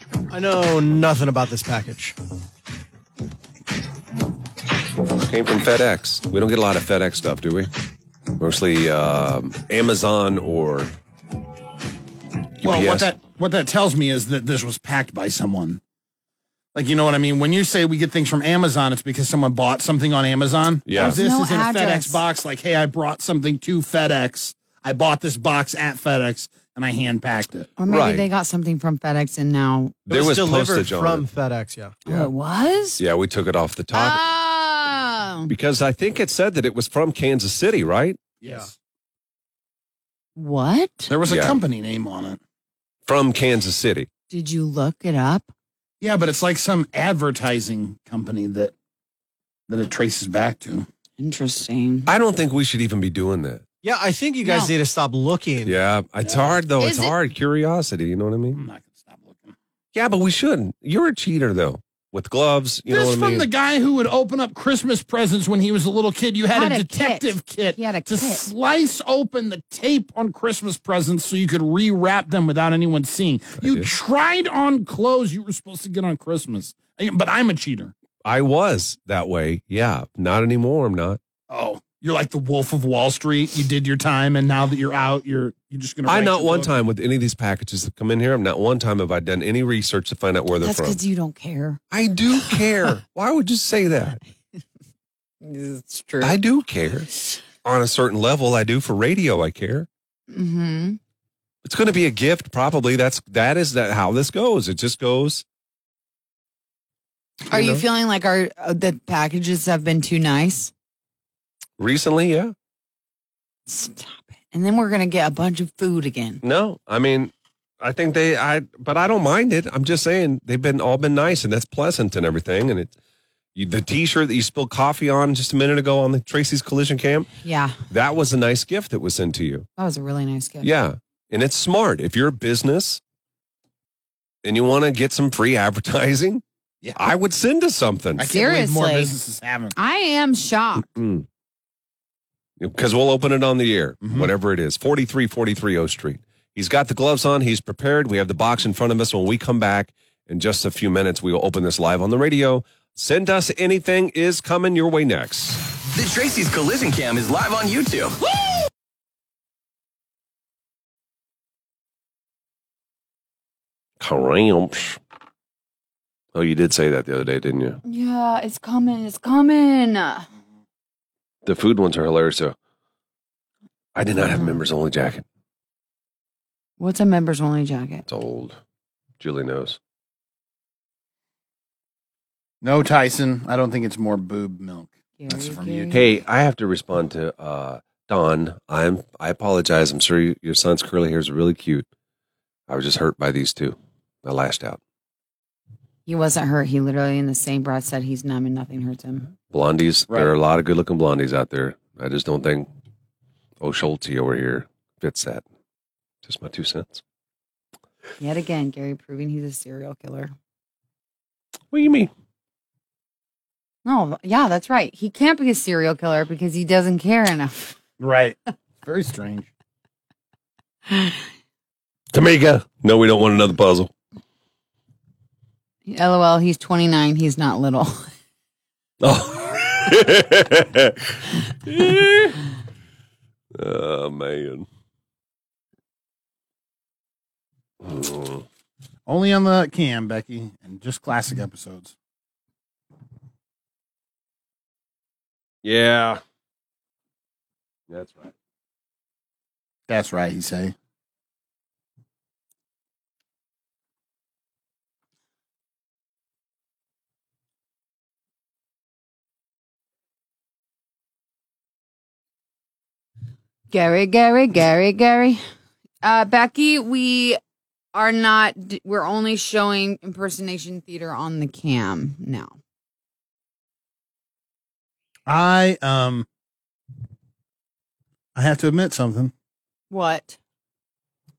I know nothing about this package. Came from FedEx. We don't get a lot of FedEx stuff, do we? Mostly um, Amazon or UPS. Well, what that what that tells me is that this was packed by someone. Like you know what I mean? When you say we get things from Amazon, it's because someone bought something on Amazon. Yeah. Or this No is in a address. FedEx box. Like, hey, I brought something to FedEx. I bought this box at FedEx and I hand packed it. Or maybe Right. they got something from FedEx and now It there was, delivered postage on from it. FedEx. Yeah. oh, it was. Yeah, we took it off the top. Oh, Oh. because I think it said that it was from Kansas City, right? Yes. What? There was a Yeah. company name on it. From Kansas City. Did you look it up? Yeah, but it's like some advertising company that that it traces back to. Interesting. I don't think we should even be doing that. Yeah, I think you guys No. need to stop looking. Yeah, it's hard though. Is it's it- hard curiosity. You know what I mean? I'm not gonna stop looking. Yeah, but we shouldn't. You're a cheater though, with gloves. You this know what I from mean? the guy who would open up Christmas presents when he was a little kid. You had, Had a a detective kit, He had a to kit. slice open the tape on Christmas presents so you could rewrap them without anyone seeing. you did. tried on clothes you were supposed to get on Christmas, I- but I'm a cheater. I was that way. Yeah, not anymore. I'm not. Oh, you're like the Wolf of Wall Street. You did your time, and now that you're out, you're you're just gonna. I write not your one book. time with any of these packages that come in here. I'm not one time have I done any research to find out where they're That's from. because you don't care. I do care. Why would you say that? It's true. I do care. On a certain level, I do for radio. I care. hmm It's going to be a gift, probably. That's that is that how this goes. It just goes. Are you know? feeling like our uh, the packages have been too nice? recently? Yeah. Stop it. And then we're gonna get a bunch of food again. No, I mean, I think they. I but I don't mind it. I'm just saying they've been all been nice and that's pleasant and everything. And it, you, the T-shirt that you spilled coffee on just a minute ago on the Tracy's Collision Cam, Yeah, that was a nice gift that was sent to you. that was a really nice gift. Yeah. And it's smart. If you're a business and you want to get some free advertising, Yeah. I would send us something. I can't believe more Seriously. businesses haven't. I am shocked. Because Mm. we'll open it on the air, Mhm. whatever it is. 4343 O Street. He's got the gloves on. He's prepared. We have the box in front of us. When we come back in just a few minutes, we will open this live on the radio. Send us anything is coming your way next. The Tracy's Collision Cam is live on YouTube. Cramps. Oh, you did say that the other day, didn't you? Yeah, it's coming. It's coming. The food ones are hilarious, though. I did not have members only jacket. What's a members only jacket? It's old. Julie knows. No, Tyson. I don't think it's more boob milk. That's Gary, from Gary. YouTube. Hey, I have to respond to uh, Don. I'm. I apologize. I'm sure you, your son's curly hair is really cute. I was just hurt by these two. I lashed out. He wasn't hurt. He literally, in the same breath, said he's numb and nothing hurts him. Blondies. There Right. are a lot of good-looking blondies out there. I just don't think Oh Schulte over here fits that. Just my two cents. Yet again, Gary proving he's a serial killer. What do you mean? No, yeah, that's right. He can't be a serial killer because he doesn't care enough. Right. Very strange. Tamika. No, we don't want another puzzle. LOL, he's 29. He's not little. Oh. oh man. Hmm. Only on the cam, Becky, and just classic episodes. Yeah. That's right. That's right, he say. Gary, Gary, Gary, Gary. Uh, Becky, we are not, d- we're only showing impersonation theater on the cam now. I um I have to admit something. What?